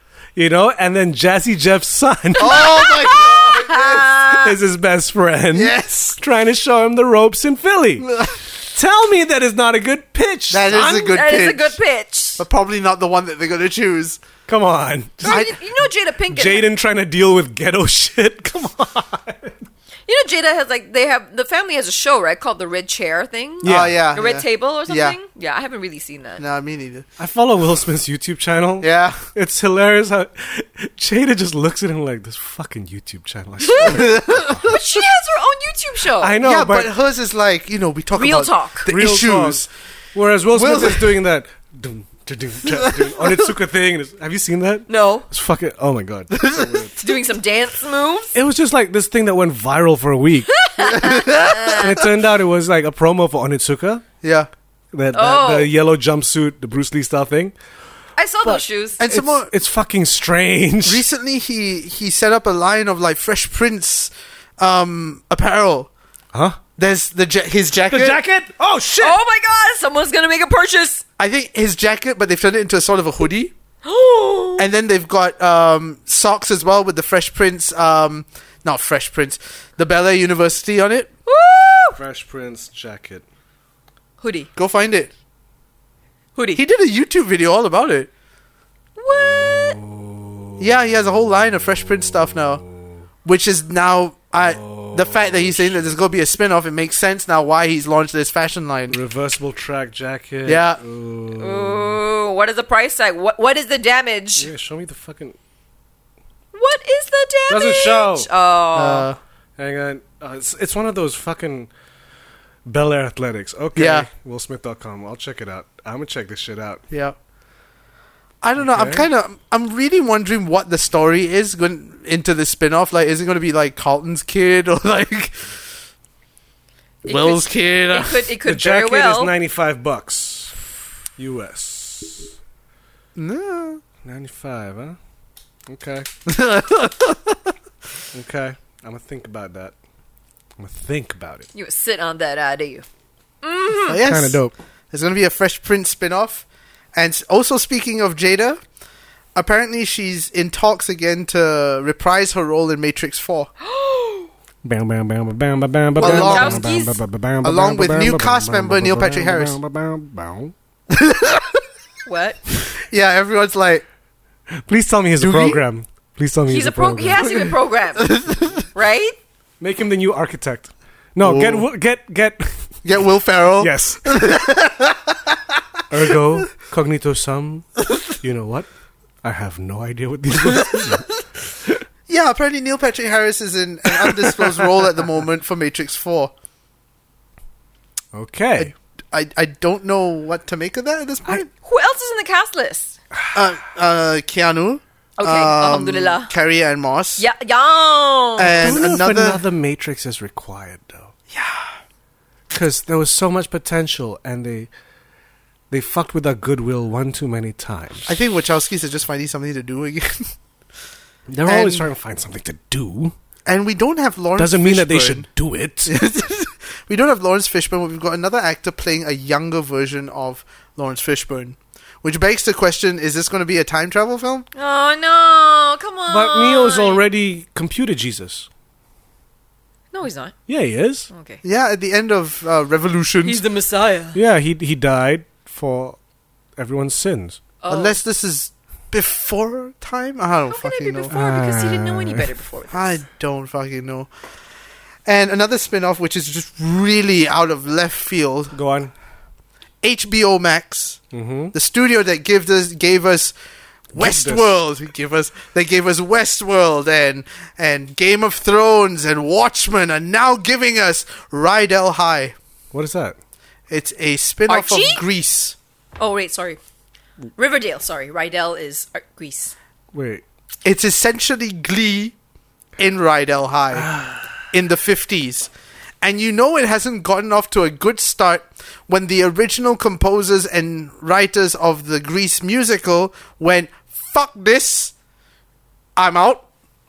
You know, and then Jazzy Jeff's son Oh my god! is his best friend. Yes! Trying to show him the ropes in Philly. Tell me that is not a good pitch. That is son. a good That pitch. is a good pitch. but probably not the one that they're going to choose. Come on. I I- mean, you know Jada Pinkett. Jaden trying to deal with ghetto shit. Come on. You know Jada has like they have the family has a show right called the Red Chair thing. Yeah. Oh yeah, Uh, The Red yeah. Table or something. Yeah. Yeah. I haven't really seen that. No, me neither. I follow Will Smith's YouTube channel. Yeah, It's hilarious how Jada just looks at him like this fucking YouTube channel. But she has her own YouTube show. I know, yeah, but, but hers is like you know we talk Real about talk. the Real issues. talk. Whereas Will Smith Will- is doing that doom, da, doom, da, doom, Onitsuka thing. and it's- Have you seen that? no, It's fucking. Oh my god. doing some dance moves. It was just like this thing that went viral for a week, and it turned out it was like a promo for Onitsuka, Yeah, that, that Oh. the yellow jumpsuit, the Bruce Lee style thing. I saw those shoes. and some more. It's fucking strange. Recently, he he set up a line of like Fresh Prince um apparel. huh? There's the ja- his jacket. The jacket? Oh shit! oh my god! Someone's gonna make a purchase. I think his jacket, but they've turned it into a sort of a hoodie. and then they've got um, socks as well with the Fresh Prince, um, not Fresh Prince, the Bel Air University on it. Woo! Fresh Prince jacket. Hoodie, Go find it. hoodie. He did a YouTube video all about it. what? Yeah, he has a whole line of Fresh Prince stuff now, which is now I the fact that he's saying that there's gonna be a spin off. It makes sense now why he's launched this fashion line. Reversible track jacket. Yeah. Ooh. Ooh, what is the price tag? What What is the damage? Yeah, show me the fucking. What is the damage? Doesn't show. Oh, Uh, Hang on. Uh, it's, it's one of those fucking Bel Air Athletics. Okay. Yeah. WillSmith.com. I'll check it out. I'm gonna check this shit out. yeah. I don't know. I'm Okay. kind of. I'm really wondering what the story is going into this spin off. Like, is it going to be like Carlton's kid or like It Will's could- kid? It could. It The could very jacket well. is 95 bucks. US. No. 95, huh? Okay. okay. I'm gonna think about that. I'm gonna think about it. You would sit on that uh, idea. But yes, Kind of dope. There's going to be a Fresh Prince spin off. And s- also, speaking of Jada, apparently she's in talks again to reprise her role in Matrix 4, Bam, bam, bam, bam, bam, bam, bam, bam, Along- bam, bam, bam, bam, bam, along bam, with bam, new bam, cast bam, member bam, Neil bam, Patrick bam, Harris. bam, bam, bam. What? Yeah, everyone's like, Please tell me he's a we? program. Please tell me he's, He's a pro. He has even programmed, right? Make him the new architect. No, get Wi- get get. Get Will Ferrell. yes. Ergo cognito sum. You know what? I have no idea what these words. Yeah, apparently Neil Patrick Harris is in an undisclosed role at the moment for Matrix 4. Okay. I, I don't know what to make of that at this point. Who else is in the cast list? uh, uh, Keanu. um, Okay, alhamdulillah. Carrie Ann Moss. Yeah, yeah. I And don't know another, if another Matrix is required though. Yeah. Because there was so much potential, and they they fucked with our goodwill one too many times. I think Wachowskis are just finding something to do again. They're always and- trying to find something to do. and we don't have Lawrence. Doesn't mean that they Fishburne. should do it. we don't have Lawrence Fishburne, but we've got another actor playing a younger version of Lawrence Fishburne, which begs the question: Is this going to be a time travel film? Oh no! Come on. But Neo's already computer Jesus. No, he's not. Yeah, he is. Okay. Yeah, at the end of uh, Revolution, He's the Messiah. Yeah, he he died for everyone's sins. Oh. unless this is before time. I don't How can it be fucking know. Uh, before? because he didn't know any better before. I don't fucking know. And another spin-off, which is just really out of left field, Go on. HBO Max, Mm-hmm. the studio that gave us gave us us. Westworld, give us they gave us Westworld and and Game of Thrones and Watchmen are now giving us Rydell High. What is that? It's a spin-off Archie? of Greece. Oh wait, sorry. Riverdale. Sorry, Rydell is uh, Greece. Wait. It's essentially Glee in Rydell High in the 50s. And you know it hasn't gotten off to a good start when the original composers and writers of the Grease musical went, fuck this, I'm out,